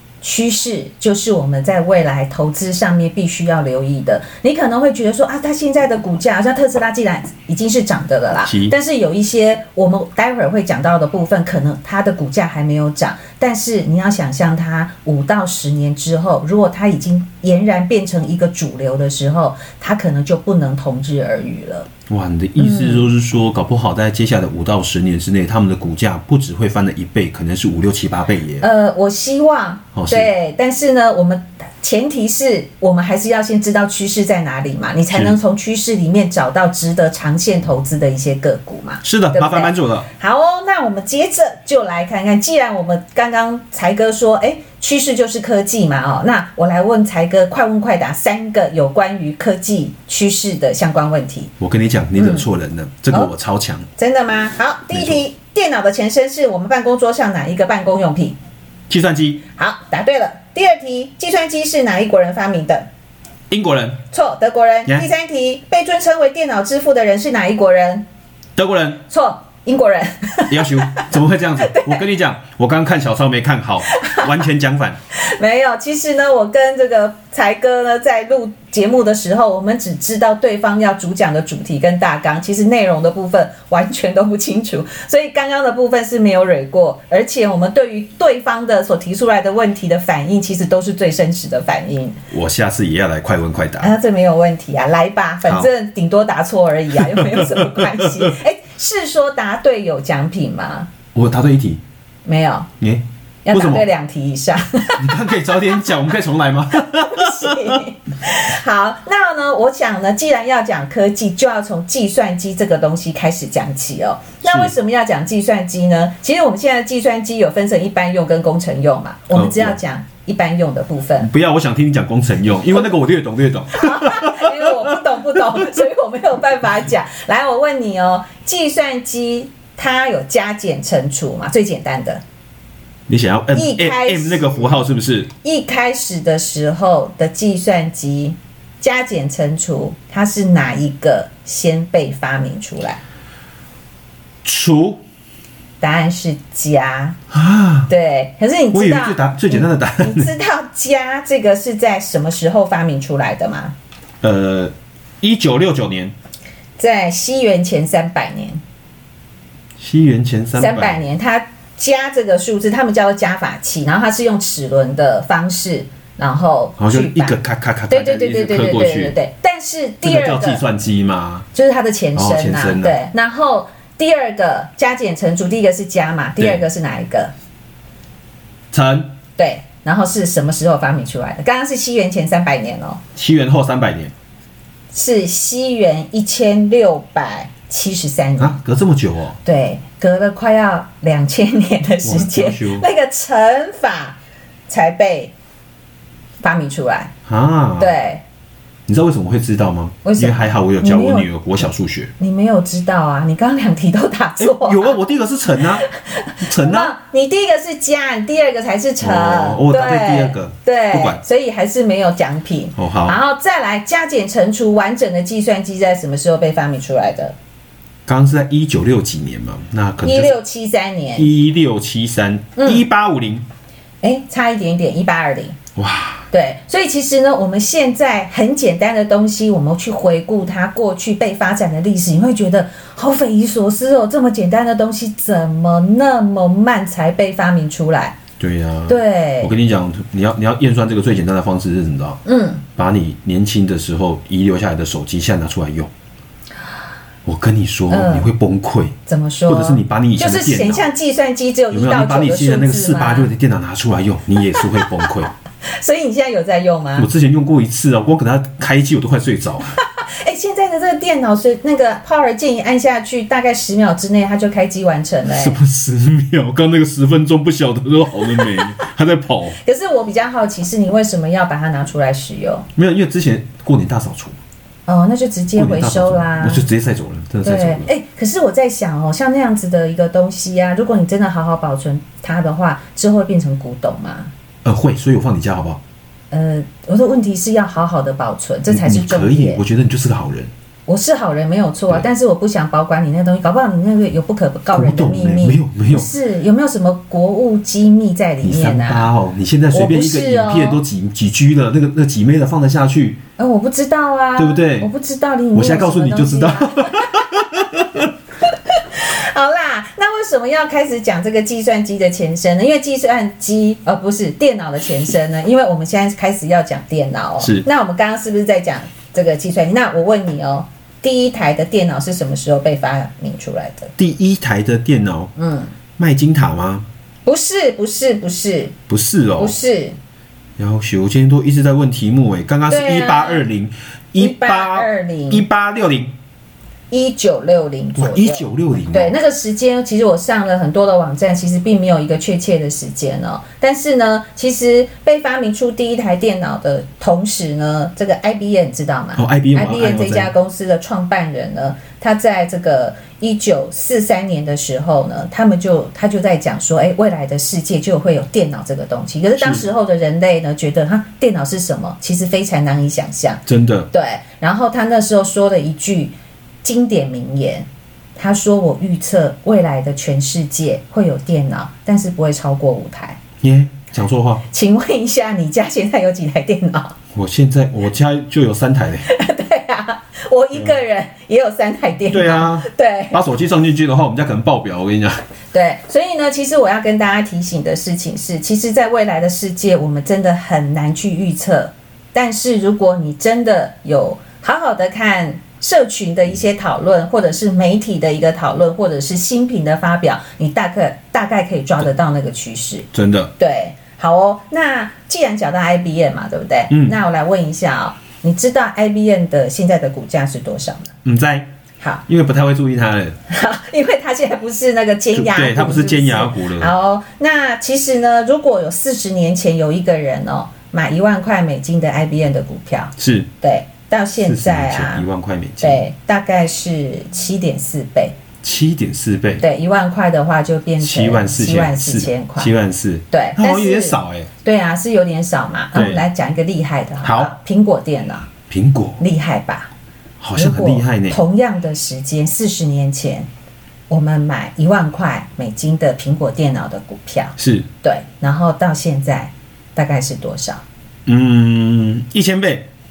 趋势就是我们在未来投资上面必须要留意的。你可能会觉得说啊，它现在的股价，像特斯拉，既然已经是涨的了啦是，但是有一些我们待会儿会讲到的部分，可能它的股价还没有涨，但是你要想象它五到十年之后，如果它已经俨然变成一个主流的时候，它可能就不能同日而语了。哇，你的意思就是说，搞不好在接下来的五到十年之内，他们的股价不只会翻了一倍，可能是五六七八倍耶。呃，我希望、哦是对，但是呢，我们前提是我们还是要先知道趋势在哪里嘛，你才是能从趋势里面找到值得长线投资的一些个股嘛。是的对，不对麻烦班主了。好哦，那我们接着就来看看，既然我们刚刚才哥说，哎，趋势就是科技嘛，哦，那我来问才哥，快问快答三个有关于科技趋势的相关问题，我跟你讲，你惹错人了，这个我超强。真的吗？好，第一题，电脑的前身是我们办公桌上哪一个办公用品？计算机，好，答对了。第二题，计算机是哪一国人发明的？英国人、错，德国人。 Yeah 第三题，被尊称为电脑之父的人是哪一国人？德国人错，英国人。 要修，怎么会这样子？我跟你讲，我刚刚看小抄没看好，完全讲反。没有，其实呢，我跟这个才哥呢在录节目的时候，我们只知道对方要主讲的主题跟大纲，其实内容的部分完全都不清楚，所以刚刚的部分是没有蕊过，而且我们对于对方的所提出来的问题的反应，其实都是最真实的反应。我下次也要来快问快答。啊，这没有问题啊，来吧，反正顶多答错而 已啊，又没有什么关系。哎，是说答对有奖品吗？我答对一题，没有，你、要为答什么对两题以上。 你刚可以早点讲，我们可以重来吗？ 好，那呢，我想呢，既然要讲科技，就要从计算机这个东西开始讲起哦。那为什么要讲计算机呢？其实我们现在计算机有分成一般用跟工程用嘛，哦我们只要讲一般用的部分，不要，我想听你讲工程用，因为那个我略懂略懂。 因为我不懂不懂，所以我没有办法讲。来，我问你哦，计算机它有加减乘除嘛？最简单的，你想要 M 一 M 开始 M 那个符号是不是？一开始的时候的计算机加减乘除，它是哪一个先被发明出来？除答案是加，啊，对。可是你我以知为道最答最简单的答案你知道加这个是在什么时候发明出来的吗？呃，一九六九年，在西元前三百年，西元前三三百年，它加这个数字，他们叫做加法器，然后它是用齿轮的方式，然后然后就去一把个咔咔咔咔，对对对对对对刻对过对对去，对。但是这第个二叫个计算机吗？就是它的前哦身前呐、身啊对。然后第二个加减乘除，第一个是加嘛，第二对个是哪一个？乘对。然后是什么时候发明出来的？刚刚是西元前三百年哦，西元后三百年是西元一千六百七十三年。啊，隔这么久哦，对，隔了快要两千年的时间哇要修，那个乘法才被发明出来。啊，，对你知道为什么会知道吗？为什么因为还好我有教你没有我女儿国小数学。你没有知道啊，你刚刚两题都答哎错、有啊，我第一个是乘 啊，乘啊，那你第一个是加，你第二个才是乘。哦我答对第二个对，不管所以还是没有奖品。哦好然后再来加减乘除，完整的计算机在什么时候被发明出来的？刚刚是在一九六几年嘛，那可能一就是六嗯七三年，一六七三一八五零，哎，差一点点，一八二零。哇，对，所以其实呢，我们现在很简单的东西，我们去回顾它过去被发展的历史，你会觉得好匪夷所思哦，这么简单的东西怎么那么慢才被发明出来？对呀、对我，跟你讲，你要你要验算这个最简单的方式是什么？你知道嗯，把你年轻的时候遗留下来的手机现在拿出来用。我跟你说，嗯你会崩溃，怎么说？啊或者是你把你以前就的是电很脑，像计算机只有有一没有？到你把九你的现在那数个字四八六吗？的电脑拿出来用，你也是会崩 溃。所以你现在有在用吗我？之前用过一次啊，光给它开机我都快睡着。哎、现在的这个电脑是那个 power 键一按下去，大概十秒之内它就开机完成了、什欸。么十秒？刚那个十分钟不晓得都好了 没？还在跑？可是我比较好奇，是你为什么要把它拿出来使用？没有，因为之前过年大扫除，哦，那就直接过年回大扫收除，啦那。就直接晒走了，真的对晒走，了。哎、可是我在想哦，像那样子的一个东西啊，如果你真的好好保存它的话，之后会变成古董吗？呃，会，所以我放你家好不好？呃，我的问题是要好好的保存，这才是你可重以，点我。觉得你就是个好人。我是好人没有错啊对，但是我不想保管你那个东西，搞不好你那个有不可告古人的董秘欸密。没有没有是有没有什么国务机密在里你三面啊？八哦，你现在随便一个我不是哦影片都几几 G 了，那个那几妹的放得下去？呃，我不知道啊，对不对我不知道你、我现在告诉你就知道。啊 好啦，那为什么要开始讲这个计算机的前身呢？因为计算机呃不是电脑的前身呢，因为我们现在开始要讲电脑哦。是那我们刚刚是不是在讲这个计算机？那我问你哦，第一台的电脑是什么时候被发明出来的？第一台的电脑嗯，麦金塔吗？不是，不是，不是，不是哦不，是。然后我今天都一直在问题目诶，刚刚是对一八啊二零一八一1820八六零一九六零左哇右，一九六零哦对，那个时间，其实我上了很多的网站，其实并没有一个确切的时间哦。但是呢，其实被发明出第一台电脑的同时呢，这个 IBM 知道吗？哦，IBM 啊哎我这知道家公司的创办人呢，他在这个一九四三年的时候呢，他们就他就在讲说，哎，未来的世界就会有电脑这个东西。可是当是时候的人类呢，觉得哈，电脑是什么？其实非常难以想象。真的对，然后他那时候说了一句经典名言，他说：“我预测未来的全世界会有电脑，但是不会超过五台。耶，讲错话。”请问一下，你家现在有几台电脑？我现在我家就有 三台嘞，对啊，我一个人也有三台电脑。对啊，对把手机上进去的话，我们家可能爆表。我跟你讲，对，所以呢，其实我要跟大家提醒的事情是，其实，在未来的世界，我们真的很难去预测。但是，如果你真的有好好的看社群的一些讨论，或者是媒体的一个讨论，或者是新品的发表，你大概大概可以抓得到那个趋势。真的，对，好哦。那既然讲到 IBM 啊嘛，对不对？嗯那我来问一下啊、你知道 IBM 的现在的股价是多少吗？嗯，在，好，因为不太会注意它了。 因为它现在不是那个尖牙股，对它不是尖牙股了是不是好，那其实呢，如果有四十年前有一个人哦，买一万块美金的 IBM 的股票，是对，到现四十在年前啊一，万块美金，对，大概是七点四倍，七点四倍，对，一万块的话就变成七万四七万千四千块。七万四，对，那但好像是有点少哎。对啊，是有点少嘛。那我们对来讲一个厉害的，不好，苹果电脑苹果厉害吧？好像哦很厉害呢如果，同样的时间，四十年前，我们买一万块美金的苹果电脑的股票，是，对，然后到现在大概是多少？嗯，一千倍，